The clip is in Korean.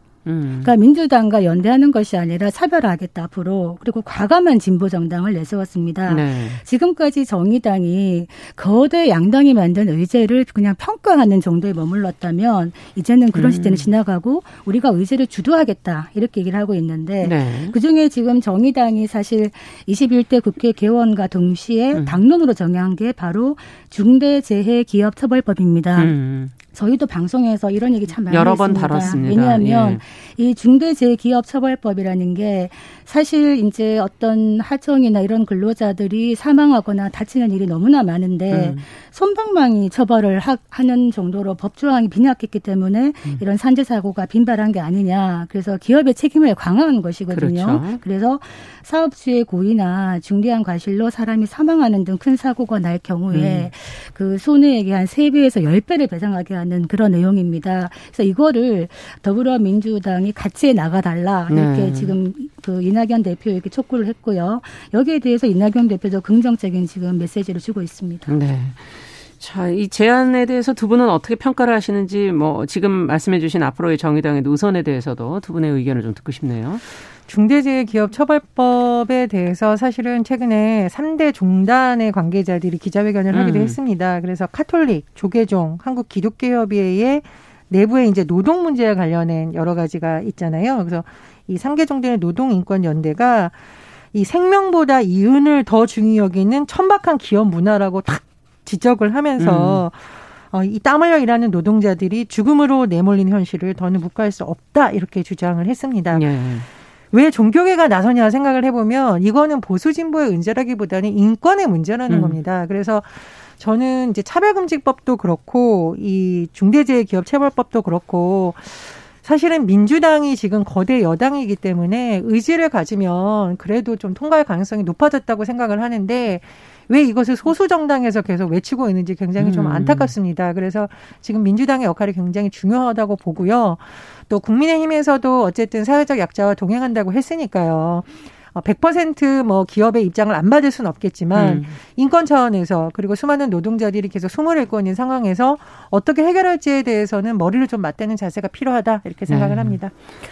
음. 그러니까 민주당과 연대하는 것이 아니라 차별화하겠다 앞으로 그리고 과감한 진보 정당을 내세웠습니다. 네. 지금까지 정의당이 거대 양당이 만든 의제를 그냥 평가하는 정도에 머물렀다면 이제는 그런 음. 시대는 지나가고 우리가 의제를 주도하겠다 이렇게 얘기를 하고 있는데 네. 그중에 지금 정의당이 사실 21대 국회 개원과 동시에 음. 당론으로 정한 게 바로 중대재해기업처벌법입니다. 음. 저희도 방송에서 이런 얘기 참 많이 여러 했습니다. 번 다뤘습니다. 왜냐하면 예. 이 중대재해기업처벌법이라는 게 사실 이제 어떤 하청이나 이런 근로자들이 사망하거나 다치는 일이 너무나 많은데 음. 손방망이 처벌을 하, 는 정도로 법 조항이 빈약했기 때문에 음. 이런 산재 사고가 빈발한 게 아니냐. 그래서 기업의 책임을 강화한 것이거든요. 그렇죠. 그래서 사업주의 고의나 중대한 과실로 사람이 사망하는 등 큰 사고가 날 경우에 음. 그 손해액의 한 세배에서 열배를 배상하게 하는 그런 내용입니다. 그래서 이거를 더불어민주당이 같이 나가달라. 이렇게 네. 지금 그 이낙연 대표에게 촉구를 했고요. 여기에 대해서 이낙연 대표도 긍정적인 지금 메시지를 주고 있습니다. 네. 자, 이 제안에 대해서 두 분은 어떻게 평가를 하시는지 뭐 지금 말씀해 주신 앞으로의 정의당의 노선에 대해서도 두 분의 의견을 좀 듣고 싶네요. 중대재해기업처벌법에 대해서 사실은 최근에 3대 종단의 관계자들이 기자회견을 음. 하기도 했습니다. 그래서 카톨릭, 조계종, 한국기독교협의회의 내부에 이제 노동 문제와 관련된 여러 가지가 있잖아요. 그래서 이 3개 정도의 노동인권연대가 이 생명보다 이윤을 더 중요히 여기는 천박한 기업 문화라고 탁 지적을 하면서 음. 어, 이 땀 흘려 일하는 노동자들이 죽음으로 내몰린 현실을 더는 묵과할 수 없다 이렇게 주장을 했습니다. 예. 왜 종교계가 나서냐 생각을 해보면 이거는 보수 진보의 문제라기보다는 인권의 문제라는 음. 겁니다. 그래서 저는 이제 차별금지법도 그렇고 이 중대재해기업처벌법도 그렇고 사실은 민주당이 지금 거대 여당이기 때문에 의지를 가지면 그래도 좀 통과할 가능성이 높아졌다고 생각을 하는데 왜 이것을 소수 정당에서 계속 외치고 있는지 굉장히 좀 음. 안타깝습니다. 그래서 지금 민주당의 역할이 굉장히 중요하다고 보고요. 또 국민의힘에서도 어쨌든 사회적 약자와 동행한다고 했으니까요. 100%뭐 어, 기업의 입장을 안 받을 수는 없겠지만 음. 인권 차원에서 그리고 수많은 노동자들이 계속 숨을 잃고 있는 상황에서 어떻게 해결할지에 대해서는 머리를 좀 맞대는 자세가 필요하다 이렇게 생각을 음. 합니다.